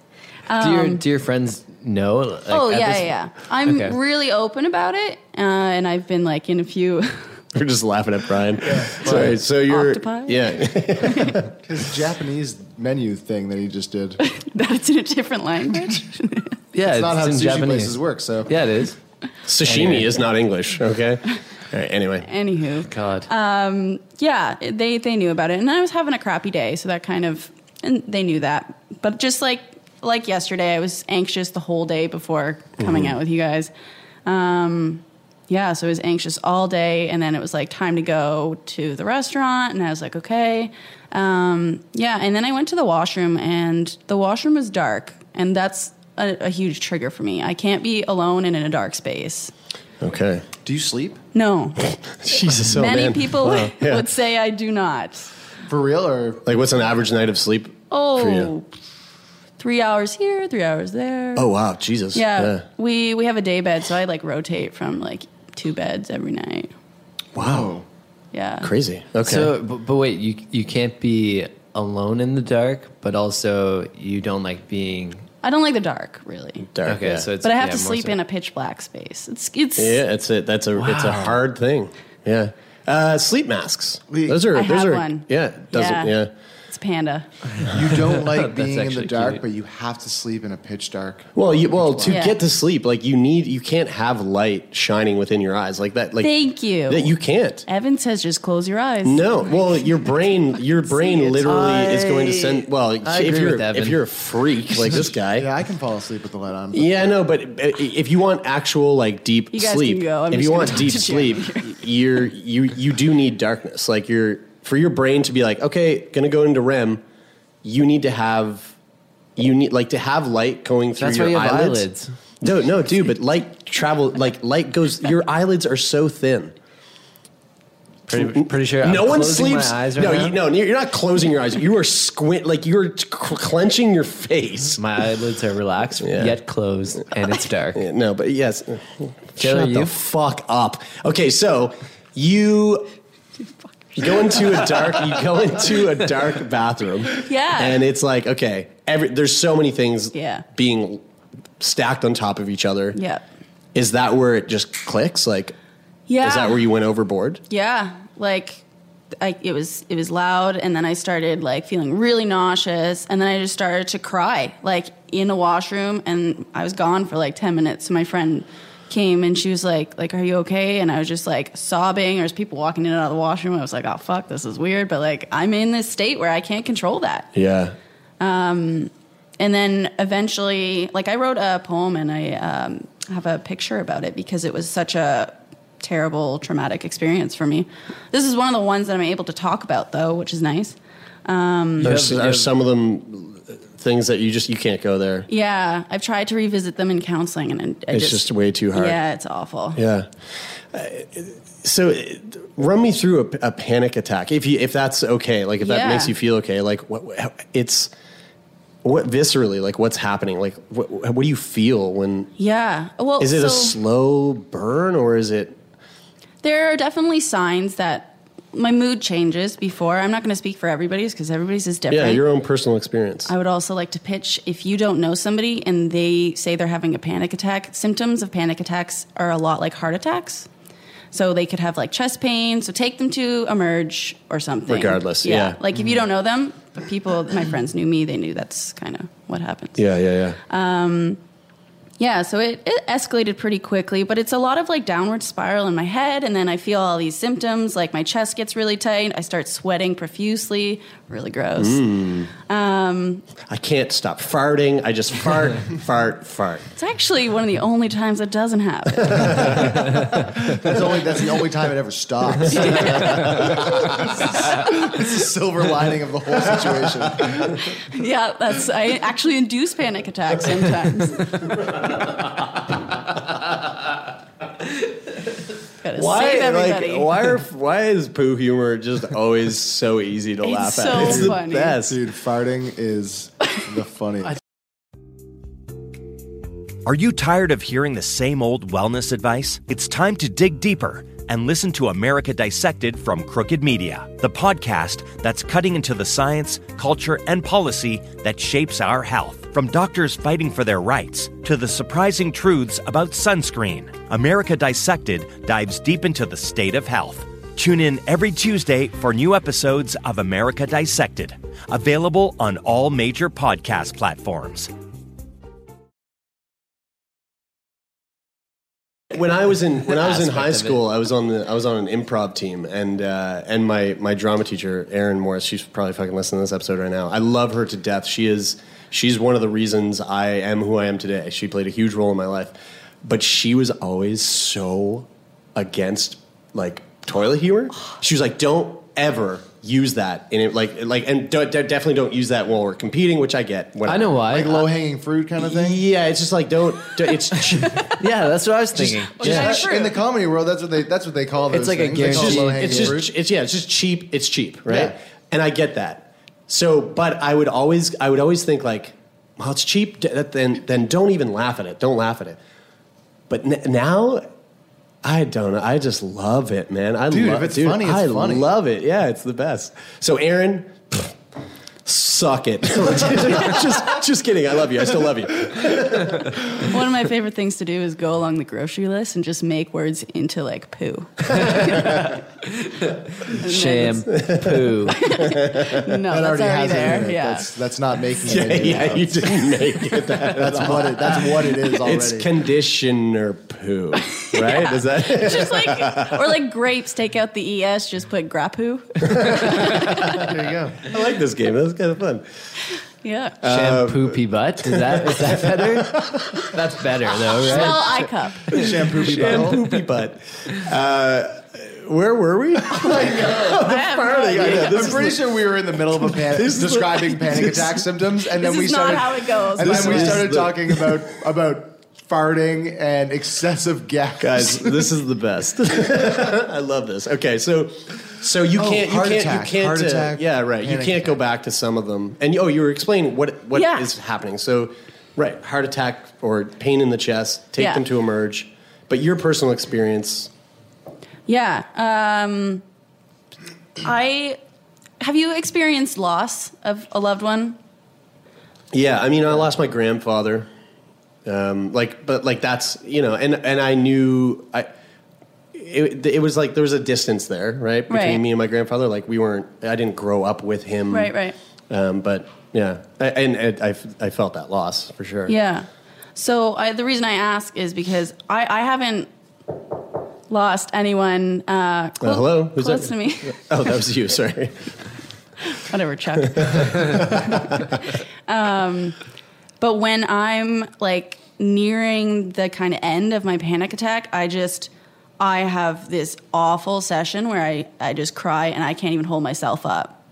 do your do your friends know? like, Um, oh at yeah, this- yeah. I'm Okay. really open about it, uh, and I've been like in a few. we're just laughing at Brian. Sorry, so you're Octopi? yeah. His Japanese menu thing that he just did. It's that it's in a different language. yeah. It's, not how in sushi Japanese. places work. So Yeah, it is. Sashimi is not English. Okay. All right, anyway, Anywho, God, yeah, they they knew about it, and I was having a crappy day, so that kind of and they knew that. But just like like yesterday, I was anxious the whole day before coming Mm-hmm. out with you guys. Um, yeah, so I was anxious all day, and then it was like time to go to the restaurant, and I was like, okay, um, yeah. And then I went to the washroom, and the washroom was dark, and that's a, a huge trigger for me. I can't be alone and in a dark space. okay. do you sleep No, Jesus, so many man. people Wow, yeah. would say I do not. for real or like, what's an average night of sleep? for Oh, you? three hours here, three hours there. Oh wow, Jesus. yeah. We we have a day bed, so I like rotate from like two beds every night. Wow. Yeah. Crazy. Okay. So, Um, but, but wait, you you can't be alone in the dark, but also you don't like being. I don't like the dark really, Dark, Okay, yeah. so it's. but I have yeah, to more sleep so- in a pitch black space. It's it's. yeah, that's it. That's a it's a Wow. hard thing. Yeah. Uh, sleep masks. We- Those are I those have are one. yeah. Doesn't Yeah. yeah. It's panda. you don't That's like being in the actually dark, cute. but you have to sleep in a pitch dark. Well, you, well to Yeah. get to sleep, like you need you can't have light shining within your eyes like that. Like Thank you. that you can't. Evan says, just close your eyes. No, well, your brain, your brain it. literally is going to send. Well, I if agree you're with Evan. if you're a freak like this guy, Yeah, I can fall asleep with the light on. but Yeah, I know, but uh, if you want actual like deep You guys can sleep, go. I'm if just you gonna want talk deep to sleep, Jeremy you're you you do need darkness. Like you're for your brain to be like, okay, gonna go into REM. You need to have you need like to have light going through That's your why you have eyelids. eyelids. No, no, dude, but light travel like light goes. Your eyelids are so thin. Pretty, pretty sure. I'm no one closing sleeps. My eyes right no, now. you, no, you're not closing your eyes. You are squint like you're clenching your face. My eyelids are relaxed Yeah. yet closed, and it's dark. Yeah, no, but yes. Taylor, Shut the you? fuck up. Okay, so you you go into a dark you go into a dark bathroom. Yeah. And it's like, okay, every there's so many things Yeah. being stacked on top of each other. Yeah. Is that where it just clicks? Like Yeah. is that where you went overboard? Yeah, like I, it was it was loud, and then I started like feeling really nauseous, and then I just started to cry like in the washroom, and I was gone for like ten minutes. So my friend came and she was like, "Like, are you okay?" And I was just like sobbing. There's people walking in and out of the washroom. I was like, "Oh fuck, this is weird," but like I'm in this state where I can't control that Yeah. and then eventually like i wrote a poem and i um, have a picture about it because it was such a terrible traumatic experience for me this is one of the ones that i'm able to talk about though which is nice There's have- you are have- some of them things that you just you can't go there. yeah i've tried to revisit them in counseling and I It's just way too hard. yeah it's awful Yeah. Uh, So, uh, run me through a, a panic attack, if you if that's okay. Like, if that Yeah. makes you feel okay. Like, what how- it's what viscerally, like what's happening? Like, what what do you feel when? yeah well Is it so a slow burn or is it? there are definitely signs that my mood changes before i'm not going to speak for everybody's because everybody's is different Yeah, your own personal experience. I would also like to pitch if you don't know somebody and they say they're having a panic attack, symptoms of panic attacks are a lot like heart attacks. So they could have like chest pain. So take them to Emerge or something. Regardless, yeah. Mm-hmm. Like if you don't know them, but people, my friends knew me, they knew that's kind of what happens. yeah, yeah, yeah. Yeah, so it, it escalated pretty quickly, but it's a lot of like downward spiral in my head. And then I feel all these symptoms like my chest gets really tight. I start sweating profusely. Really gross. Mm. Um, I can't stop farting. I just fart, fart, fart. it's actually one of the only times that doesn't happen. That's only that's the only time it ever stops. it's the silver lining of the whole situation. yeah, that's, I actually induce panic attacks sometimes. Gotta save everybody. Like, why are why is poo humor just always so easy to It's laugh so at? It's the funny. best. Dude, farting is the funniest. Are you tired of hearing the same old wellness advice? It's time to dig deeper and listen to America Dissected from Crooked Media, the podcast that's cutting into the science, culture, and policy that shapes our health. From doctors fighting for their rights to the surprising truths about sunscreen, America Dissected dives deep into the state of health. Tune in every Tuesday for new episodes of America Dissected, available on all major podcast platforms. when I was in when I was in high aspect of it. school, I was on the I was on an improv team, and uh, and my my drama teacher Erin Morris, she's probably fucking listening to this episode right now. I love her to death. She is she's one of the reasons I am who I am today. She played a huge role in my life, but she was always so against like toilet humor. She was like, "Don't ever." Use that in it, like, like, and don't, de- definitely don't use that while we're competing, which I get. whatever. I know why. Like low hanging fruit kind of thing. Yeah, it's just like don't. don't it's yeah, that's what I was thinking. Yeah. That- in the comedy world, that's what they that's what they call those It's like a things. They call it's it just, low-hanging it's just- fruit. it's- yeah, it's just cheap. It's cheap, right? Yeah. And I get that. So, but I would always, I would always think like, well, it's cheap. d- that- Then, then don't even laugh at it. Don't laugh at it. But n- now, I don't. know. I just love it, man. I Dude, love if it's dude, funny, it's I funny. love it. Yeah, it's the best. So, Aaron. pfft, Suck it. just, just kidding. I love you. I still love you. One of my favorite things to do is go along the grocery list and just make words into like poo. Sham, poo. No, That that's has already, it in there. it. Yeah. That's, that's not making Yeah, it. yeah, you didn't make it. That's what it. That's what it is already. It's conditioner poo, right? Is that just like or like grapes, take out the es, just put grapu. there you go. I like this game. That was kind of fun. Yeah. Uh, Sham, poopy butt. Is that is that better? That's better though, right? Small eye cup. Shampoo And bottle. poopy butt. Uh, where were we? I have no idea. I know, this I'm is pretty the- sure we were in the middle of a panic, This is the- describing panic attack symptoms, and then This we is not started. how it goes. And This then we is started the- talking about about farting and excessive gas. guys, this is the best. I love this. Okay, so so you Oh, can't you heart can't attack, you can't heart uh, attack, yeah right you panic can't go back to some of them. And oh, you were explaining what what is Yeah. happening. So right, heart attack or pain in the chest. Take Yeah. them to emerge. But your personal experience, Yeah. Um, I have you experienced loss of a loved one? Yeah, I mean, I lost my grandfather. Um, like, but like that's you know, and and I knew I. It, it was like there was a distance there, right, between Right. me and my grandfather. Like we weren't, I didn't grow up with him, Right, right. Um, but yeah, I, and, and I, f- I felt that loss for sure. Yeah. So I, the reason I ask is because I, I haven't lost anyone. Uh, clo- Uh, hello, who's close that? to me. Oh, that was you. Sorry. Whatever, Chuck. um, but when I'm like nearing the kind of end of my panic attack, I just I have this awful session where I, I just cry and I can't even hold myself up.